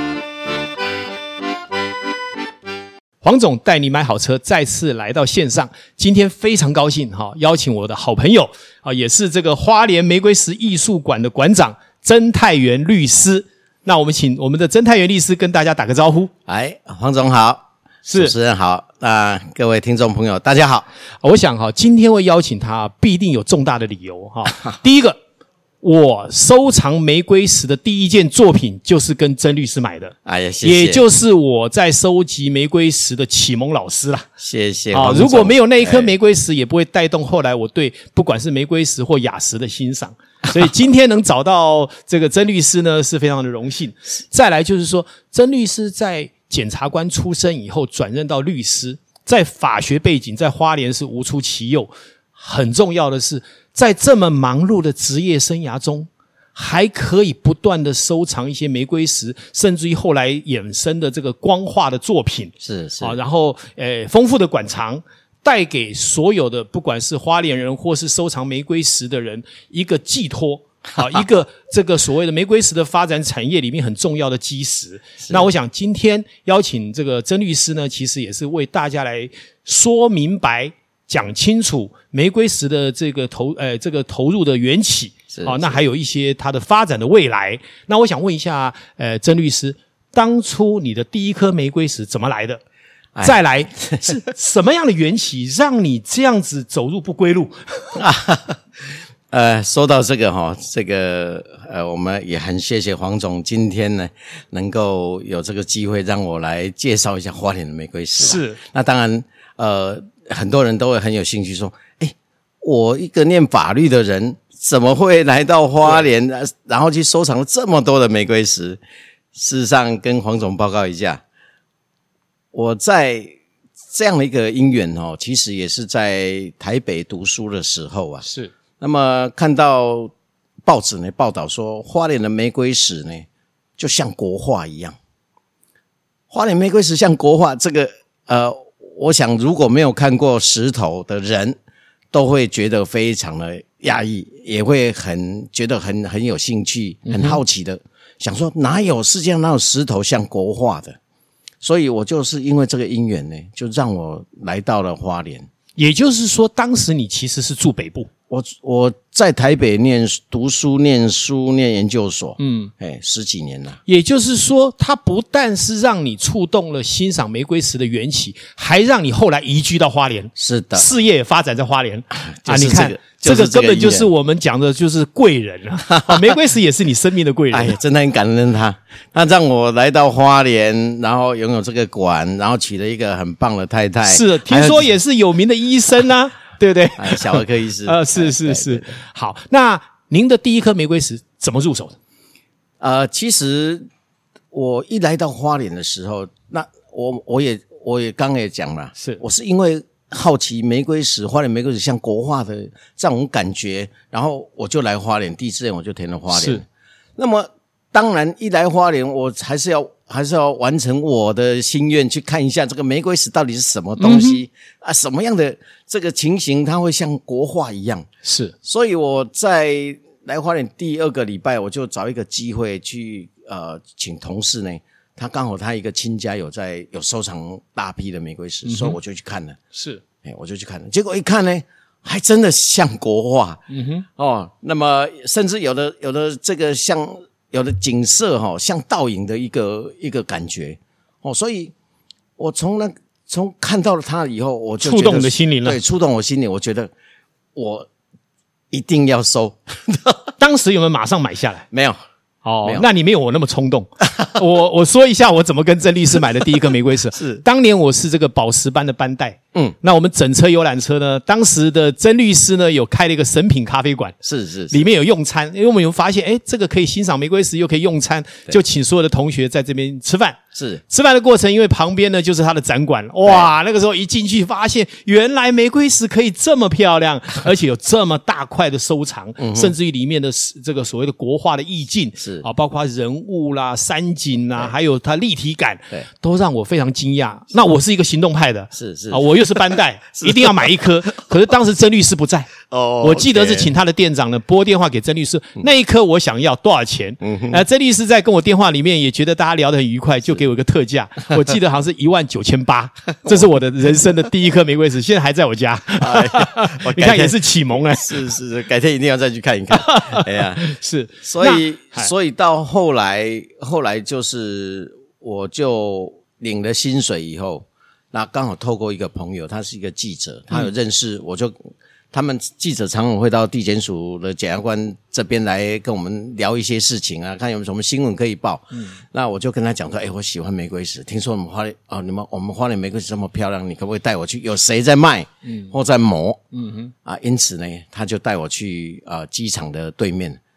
黄总带你买好车，再次来到线上。今天非常高兴哈、邀请我的好朋友啊，也是这个花莲玫瑰石艺术馆的馆长曾泰元律师。那我们请我们的曾泰元律师跟大家打个招呼。哎，黄总好，是主持人好，那、各位听众朋友大家好。哦我想哈，今天会邀请他，必定有重大的理由哈。 第一个，我收藏玫瑰石的第一件作品就是跟曾律师买的，哎呀，谢谢，也就是我在收集玫瑰石的启蒙老师啦。谢谢啊黄，总如果没有那一颗哎玫瑰石，也不会带动后来我对不管是玫瑰石或雅石的欣 赏。所以今天能找到这个曾律师呢，是非常的荣幸。 再来就是说，曾律师在检察官出身以后，转任到律师，在法学背景，在花莲是无出其右。很重要的是，在这么忙碌的职业生涯中，还可以不断的收藏一些玫瑰石，甚至于后来衍生的这个光化的作品。是是啊，然后呃，丰富的馆藏带给所有的不管是花莲人或是收藏玫瑰石的人一个寄 托。啊，一个这个所谓的玫瑰石的发展产业里面很重要的基石。那我想今天邀请这个曾律师呢，其实也是为大家来说明白、讲清楚玫瑰石的这个投呃这个投入的缘起。是啊，那还有一些它的发展的未来。那我想问一下，呃，曾律师，当初你的第一颗玫瑰石怎么来的？哎再来是什么样的缘起，让你这样子走入不归 路？呃，说到这个哈、这个呃，我们也很谢谢黄总今天呢能够有这个机会让我来介绍一下花莲的玫瑰石。是，那当然呃，很多人都会很有兴趣说，哎，我一个念法律的人，怎么会来到花莲，呃然后去收藏了这么多的玫瑰石？事实上，跟黄总报告一下，我在这样的一个因缘哦，其实也是在台北读书的时候啊，是那么看到报纸呢报道说，花莲的玫瑰石呢就像国画一样，花莲玫瑰石像国画，这个呃，我想如果没有看过石头的人，都会觉得非常的讶异，也会很觉得很很有兴趣、很好奇的，想说哪有世界上哪有石头像国画的？所以我就是因为这个因缘呢，就让我来到了花莲。也就是说，当时你其实是住北部，我我在台北念书读书、念书、念研究所，嗯，哎，十几年了，也就是说，它不但是让你触动了欣赏玫瑰石的缘起，还让你后来移居到花莲，是的，事业也发展在花 莲就啊！是你看，这个就根是这个本意就是愿我们讲的，就是贵人 啊！啊玫瑰石也是你生命的贵人。啊哎呀，真的很感恩他，他让我来到花莲，然后拥有这个馆，然后娶了一个很棒的太太，是，听说也是有名的医生 啊，对不对？哎还有，哎，小儿科医师， 哎呃，是是是，好。那您的第一颗玫瑰石怎么入手的？呃，其实我一来到花莲的时候，那我我也我也刚刚也讲了，是我是因为好奇玫瑰石，花莲玫瑰石像国画的这种感觉，然后我就来花莲，第一志愿我就填了花是莲。那么当然一来花莲，我还是要还是要完成我的心愿，去看一下这个玫瑰石到底是什么东嗯西、啊，什么样的这个情形，它会像国画一样。是所以我在来花莲第二个礼拜，我就找一个机会去呃，请同事呢，他刚好他一个亲家有在有收藏大批的玫瑰石，所以我就去看了，是，哎，我就去看了，结果一看呢，还真的像国画，嗯哼，哦，那么甚至有的有的这个像有的景色哈、哦，像倒影的一个一个感觉哦，所以我从那从看到了它以后，我就触觉得动你的心灵了对，触动我心灵，我觉得我一定要收，当时有没有马上买下来？没有，哦没有那你没有我那么冲 动。我我说一下我怎么跟曾律师买的第一颗玫瑰石。是当年我是这个宝石班的班带。嗯，那我们整车游览车呢，当时的曾律师呢有开了一个神品咖啡馆，是是是，里面有用餐，因为我们有发现，哎，这个可以欣赏玫瑰石，又可以用餐，就请所有的同学在这边吃饭。是吃饭的过程，因为旁边呢就是它的展馆，哇，那个时候一进去发现，原来玫瑰石可以这么漂亮，而且有这么大块的收藏，甚至于里面的这个所谓的国画的意境嗯是啊，包括人物啦、山景啦，还有它立体感，对都让我非常惊讶。那我是一个行动派的，是是啊，我又是班代，一定要买一颗。可是当时曾律师不 在，哦嗯我记得是请他的店长呢拨电话给曾律师，那一颗我想要多少钱？呃，曾律师在跟我电话里面也觉得大家聊得很愉快，就给我一个特价， 我记得好像是一万九千八，这是我的人生的第一颗玫瑰石，现在还在我家。哎 我你改看天也是启蒙哎，是是是，改天一定要再 去看一看。哎呀，是，所以嗨所以到后来，后来就是我就领了薪水以后，那刚好透过一个朋友，他是一个记者，他有认识，我就他们记者常常会到地检署的检察官这边来跟我们聊一些事情啊，看有没有什么新闻可以报。那我就跟他讲说，哎，我喜欢玫瑰石，听说你们花莲哦，你们我们花莲玫瑰石这么漂亮，你可不可以带我去？有谁在卖？嗯，或在磨？嗯哼，啊，因此呢，他就带我去啊、呃机场的对面。